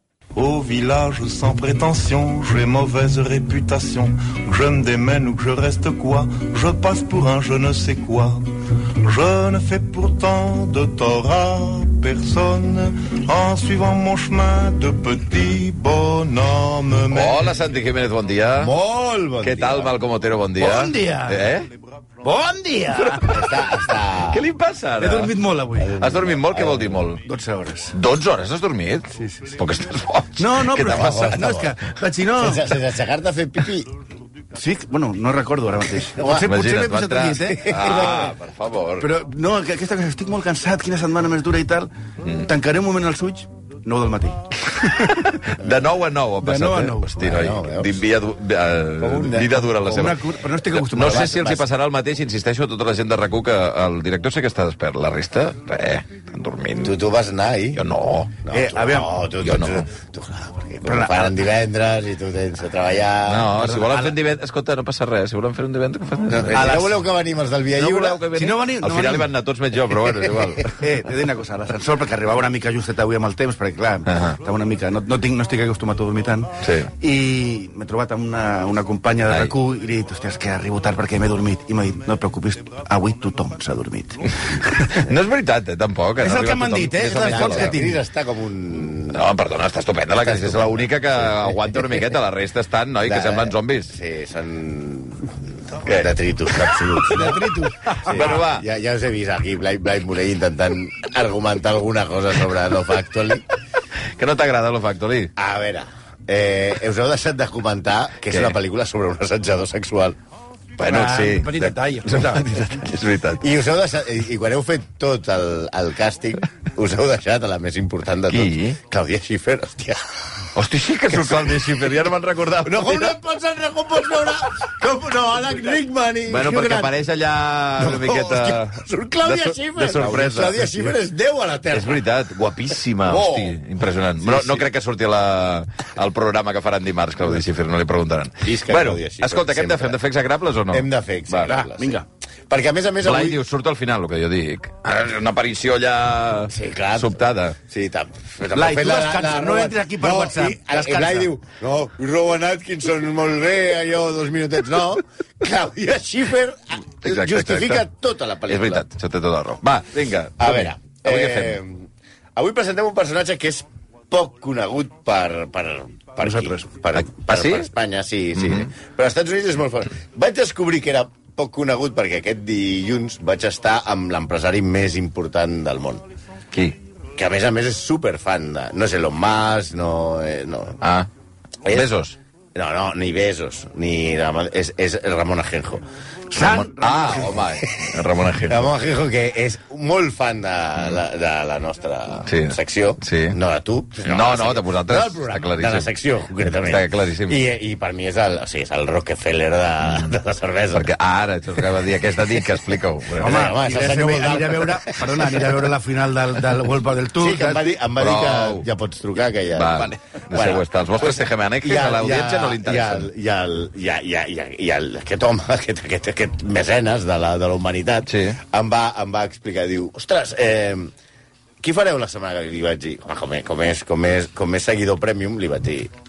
Au village sans prétention, j'ai mauvaise réputation. Que je me démène ou que je reste quoi, je passe pour un je ne sais quoi. Je ne fais pourtant de tort à personne en suivant mon chemin de petit bonhomme. Mais Hola, Santi Jiménez, bon dia. Molt bon Què dia. tal, Malcom Otero, bon dia. Bon dia. Eh? Bon dia! Està, està... Què li passa, He ara? dormit molt avui. Has dormit molt? Què vol dir molt? 12 hores. 12 hores has dormit? Sí, sí. sí. Però que estàs boig. No, no, Què t'ha però és passat? que, no, és que vaig dir no... Sense, sense aixecar-te a fer pipí. Sí, bueno, no recordo ara mateix. Home, Potser, potser Imagina't, m'he posat va entrar. al llit, eh? Ah, per favor. Però no, que- aquesta cosa, estic molt cansat, quina setmana més dura i tal. Tancaré un moment els ulls, 9 del matí. De 9 a 9 ha passat, nou a eh? nou. Hosti, Ah, no, noi, veus? d'invia du- de- un eh, de- vida dura la com seva. una cur- però no estic acostumat. No sé Vas, si els hi vas. passarà el mateix, insisteixo, a tota la gent de rac que el director sé que està despert. La resta, res, estan dormint. Tu, tu vas anar ahir? Jo no. No, Eh, tu, a veure, no, tu, tu, jo no. Tu, tu, no, perquè Però com la- ho fan divendres i tu tens de treballar... No, ah, si volen fer un divendres... Escolta, no passa res. Si volen fer un divendres, que facin... A eh, la... No voleu que venim els del Via No Lliure? voleu que veniu? Si no veniu, Al no final veniu. hi van anar tots menys jo, però bueno, és igual. Eh, t'he de dir una cosa, a l'ascensor, perquè arribava una mica justet avui amb el temps, perquè, clar, uh Ahà. -huh. una mica... No, no, tinc, no estic acostumat a dormir tant. Sí. I m'he trobat amb una, una companya de Ai. rac i li he dit, hòstia, és que arribo tard perquè m'he dormit. I m'ha dit, no et preocupis, avui tothom s'ha dormit. No és veritat, eh, tampoc. És el que m'han dit, eh? És el Les que fonts m'han que dit. Tiris està com un... No, perdona, està estupenda la Cris, és l'única que aguanta una miqueta, la resta estan, noi, que De- semblen zombis. Sí, són... Què? Detritus, absoluts. Detritus. Bueno, va. Ja, ja us he vist aquí, Blai, Blai Morell, intentant argumentar alguna cosa sobre No Factually. Que no t'agrada lo Factory? A veure, eh, us heu deixat de comentar que és Què? una pel·lícula sobre un assetjador sexual. Bueno, Ah, sí. un petit detall, escolta. Un petit detall, És veritat. I, us heu deixat, i i quan heu fet tot el, el càsting, us heu deixat a la més important de tots. Qui? Claudia Schiffer, hòstia. Hosti, sí que surt Claudia Schiffer, ja no me'n recordava. No, com no et pots, en- com pots veure... Com, no, Alec Rickman i... Bueno, Hugh perquè Grant. apareix allà una miqueta... hòstia, surt Claudia de, sor- Schiffer. De sorpresa. Claudia Schiffer és Déu a la Terra. És veritat, guapíssima, Oh. hosti, impressionant. No, no crec que surti a la, al programa que faran dimarts, Claudi Schiffer, no li preguntaran. Visca bueno, Claudia Schiffer, escolta, què hem de fer? sempre. Hem de fer exagrables o no? Hem de fer Va, exagrables. vinga. Sí. Perquè, a més a més, Blai avui... diu, surt al final, el que jo dic. Ah, és Una aparició allà Sí, clar. sobtada. Sí, tam. Blai, tu descansa, no entris aquí per WhatsApp, I, el descansa. Blai diu, no, Rowan Atkinson, molt bé, allò, dos minutets. No, Claudia Schiffer ah, Exacte, justifica exacte. tota la És pel·lícula. veritat, això té tota la raó. Va, vinga. A som-hi. veure, eh, Avui què fem? Avui presentem un personatge que és poc conegut per... per per Nosaltres. Aquí, per, Ah, per, per, sí? Mhm. Espanya, sí, sí. Mm -hmm. Però als Estats Units és molt fort. Vaig descobrir que era poc conegut perquè aquest dilluns vaig estar amb l'empresari més important del món, Qui? que a més a més és superfan de... No és Elon Musk, no... Eh, no. Ah, És- Besos. No, no, ni Besos, ni... Ramon- És, és Ramon Ajenjo. Sant... Ah, home, Ramon Ajenjo. Ramon Ajenjo, que és molt fan de la, de la nostra Sí. sí. secció. Sí. No de tu. No, de la no, de secció. vosaltres. No del programa, Està claríssim. de la secció, concretament. Està claríssim. I, I per mi és el, o sigui, és el Rockefeller de, de la cervesa. Perquè ara, això que va dir aquesta nit, que explica-ho. Home, home, aniré, a s'ha fer- senyor Moldau. aniré a veure, perdona, aniré a veure la final del, del World Cup del Tour. Sí, que em va dir, em va dir Prou. que ja pots trucar, que ja... Va, deixeu estar. Els vostres tejemanejes eh, a l'audiència no li interessen. I el, i el, i el, i el, i el, aquest home, aquest, aquest, aquest mecenes de la, de la humanitat, Sí. em, va, em va explicar, diu, ostres, eh, qui fareu la setmana que ve?" li vaig dir? Home, com, és- com, és, com, és, com és seguidor premium, li vaig dir...